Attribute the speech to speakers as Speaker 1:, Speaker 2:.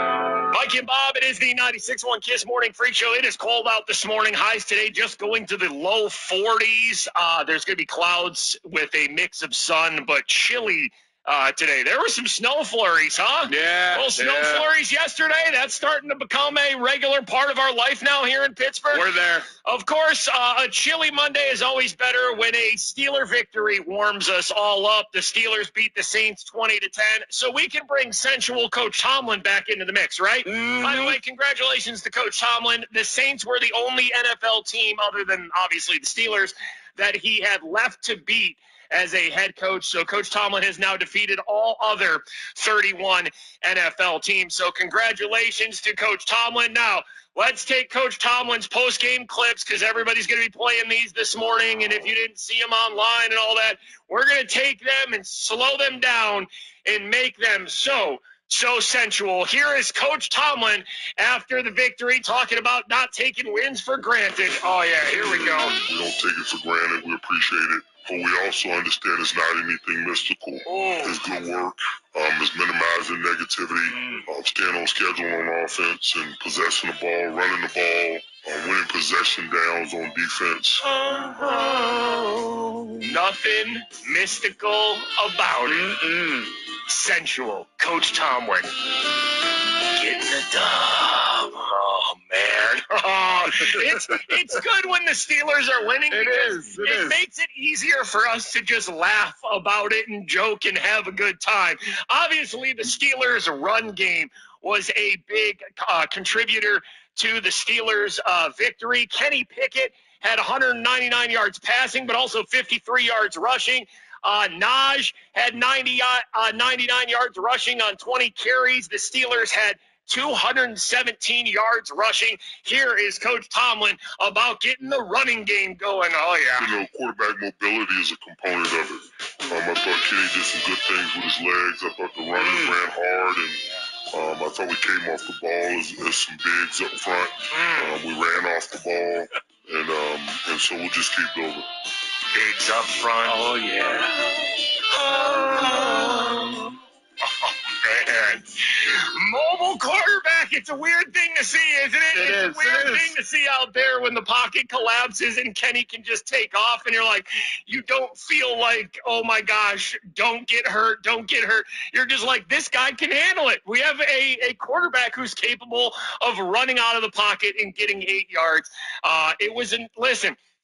Speaker 1: Mikey and Bob, it is the 96.1 Kiss Morning Freak Show. It is cold out this morning. Highs today just going to the low 40s. Uh, there's going to be clouds with a mix of sun, but chilly uh, today. There were some snow flurries, huh?
Speaker 2: Yeah.
Speaker 1: Well, snow
Speaker 2: yeah.
Speaker 1: flurries yesterday. That's starting to become a regular part of our life now here in Pittsburgh.
Speaker 2: We're there.
Speaker 1: Of course, uh, a chilly Monday is always better when a Steeler victory warms us all up. The Steelers beat the Saints 20 to 10, so we can bring sensual Coach Tomlin back into the mix, right?
Speaker 2: Mm-hmm.
Speaker 1: By the way, congratulations to Coach Tomlin. The Saints were the only NFL team, other than obviously the Steelers, that he had left to beat as a head coach. So Coach Tomlin has now defeated all other 31 NFL teams. So congratulations to Coach Tomlin. Now, let's take Coach Tomlin's post-game clips because everybody's going to be playing these this morning. And if you didn't see them online and all that, we're going to take them and slow them down and make them so so sensual. Here is Coach Tomlin after the victory talking about not taking wins for granted. Oh, yeah, here we go.
Speaker 3: We don't take it for granted. We appreciate it. But we also understand it's not anything mystical.
Speaker 1: Oh.
Speaker 3: It's good work. Um, it's minimizing negativity, uh, staying on schedule on offense and possessing the ball, running the ball, uh, winning possession downs on defense.
Speaker 1: Oh, nothing mystical about it.
Speaker 2: Mm-mm.
Speaker 1: Sensual. Coach Tomlin. Getting the dub. Oh, man. Oh, it's, it's good when the Steelers are winning
Speaker 2: It
Speaker 1: because
Speaker 2: is, it
Speaker 1: it
Speaker 2: is.
Speaker 1: makes it easier for us to just laugh about it and joke and have a good time. Obviously, the Steelers' run game was a big uh, contributor to the Steelers' uh, victory. Kenny Pickett had 199 yards passing, but also 53 yards rushing. Uh, Naj had 90, uh, 99 yards rushing on 20 carries. The Steelers had 217 yards rushing. Here is Coach Tomlin about getting the running game going. Oh, yeah.
Speaker 3: You know, quarterback mobility is a component of it. Um, I thought Kenny did some good things with his legs. I thought the runners ran hard, and um, I thought we came off the ball as, as some bigs up front. Um, we ran off the ball, and um, and so we'll just keep building.
Speaker 1: Bigs up front.
Speaker 2: Oh, yeah.
Speaker 1: Oh, man. Mobile quarterback. It's a weird thing to see, isn't it?
Speaker 2: It
Speaker 1: it's
Speaker 2: is,
Speaker 1: a weird
Speaker 2: it
Speaker 1: thing to see out there when the pocket collapses and Kenny can just take off, and you're like, you don't feel like, oh my gosh, don't get hurt, don't get hurt. You're just like, this guy can handle it. We have a, a quarterback who's capable of running out of the pocket and getting eight yards. Uh, it was, an, listen,